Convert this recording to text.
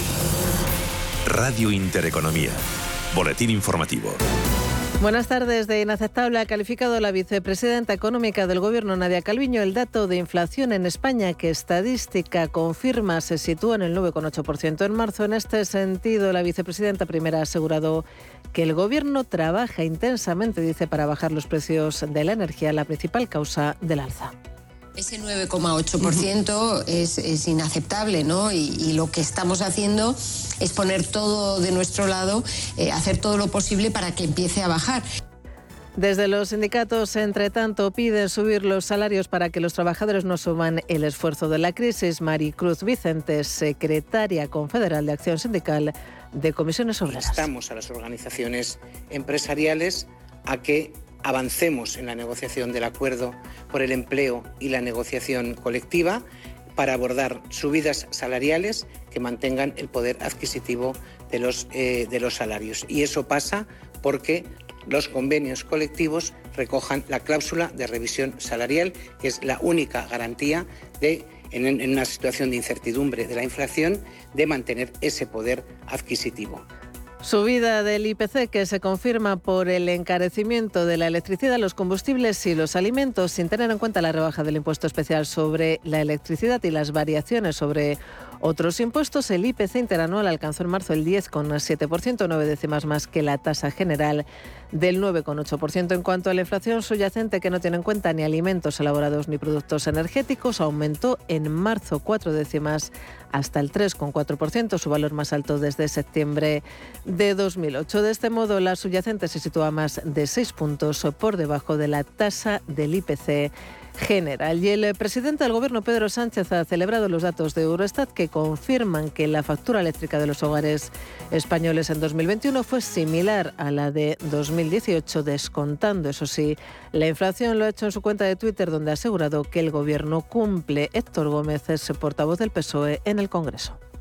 Radio Intereconomía. Boletín informativo. Buenas tardes. De inaceptable ha calificado la vicepresidenta económica del Gobierno, Nadia Calviño, el dato de inflación en España que estadística confirma se sitúa en el 9,8% en marzo. En este sentido, la vicepresidenta primera ha asegurado que el Gobierno trabaja intensamente, dice, para bajar los precios de la energía, la principal causa del alza. Ese 9,8% es, es, inaceptable, ¿no? Y, lo que estamos haciendo es poner todo de nuestro lado, eh, hacer todo lo posible para que empiece a bajar. Desde los sindicatos, entre tanto, piden subir los salarios para que los trabajadores no suman el esfuerzo de la crisis. Maricruz Vicente, secretaria confederal de Acción Sindical de Comisiones Obreras. Instamos a las organizaciones empresariales a que avancemos en la negociación del acuerdo por el empleo y la negociación colectiva para abordar subidas salariales que mantengan el poder adquisitivo de los, eh, salarios. Y eso pasa porque los convenios colectivos recojan la cláusula de revisión salarial, que es la única garantía de, en una situación de incertidumbre de la inflación, de mantener ese poder adquisitivo. Subida del IPC que se confirma por el encarecimiento de la electricidad, los combustibles y los alimentos, sin tener en cuenta la rebaja del impuesto especial sobre la electricidad y las variaciones sobre otros impuestos. El IPC interanual alcanzó en marzo el 10,7%, nueve décimas más que la tasa general del 9,8%. En cuanto a la inflación subyacente, que no tiene en cuenta ni alimentos elaborados ni productos energéticos, aumentó en marzo cuatro décimas hasta el 3,4%, su valor más alto desde septiembre de 2008. De este modo, la subyacente se sitúa más de seis puntos por debajo de la tasa del IPC general. Y el presidente del Gobierno, Pedro Sánchez, ha celebrado los datos de Eurostat que confirman que la factura eléctrica de los hogares españoles en 2021 fue similar a la de 2018, descontando, eso sí, la inflación. Lo ha hecho en su cuenta de Twitter, donde ha asegurado que el Gobierno cumple. Héctor Gómez es portavoz del PSOE en el Congreso.